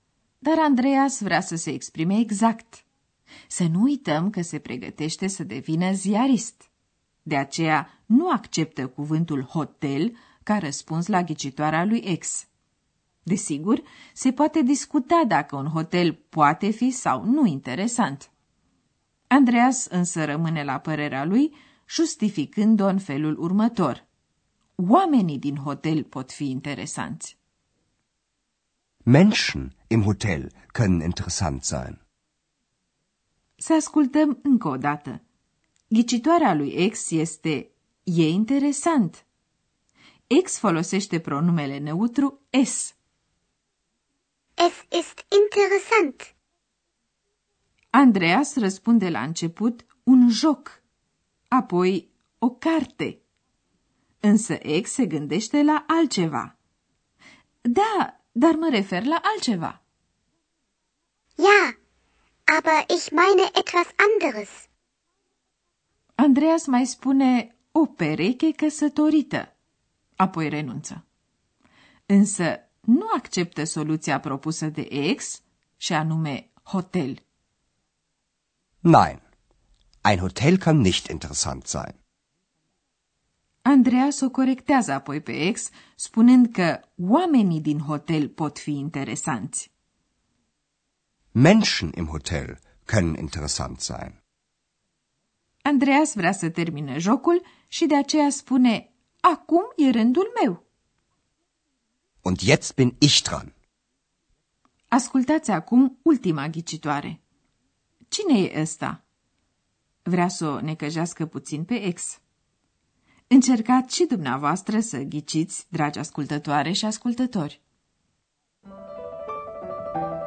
Dar Andreas vrea să se exprime exact. Să nu uităm că se pregătește să devină ziarist. De aceea nu acceptă cuvântul hotel ca răspuns la ghicitoarea lui ex. Desigur, se poate discuta dacă un hotel poate fi sau nu interesant. Andreas însă rămâne la părerea lui, justificând-o în felul următor. Oamenii din hotel pot fi interesanți. Menschen im Hotel können interessant sein. Să ascultăm încă o dată. Ghicitoarea lui ex este e interesant. Ex folosește pronumele neutru s. Es ist interessant. Andreas răspunde la început un joc, apoi o carte. Însă ex se gândește la altceva. Da, dar mă refer la altceva. Ja, aber ich meine etwas anderes. Andreas mai spune o pereche căsătorită, apoi renunță. Însă nu acceptă soluția propusă de ex, și anume hotel. Nein, ein Hotel kann nicht interessant sein. Andreas o corectează apoi pe ex, spunând că oamenii din hotel pot fi interesanți. Menschen im Hotel können interessant sein. Andreas vrea să termine jocul și de aceea spune, acum e rândul meu. Und jetzt bin ich dran. Ascultați acum ultima ghicitoare. Cine e ăsta? Vrea să o necăjească puțin pe ex. Încercați și dumneavoastră să ghiciți, dragi ascultătoare și ascultători.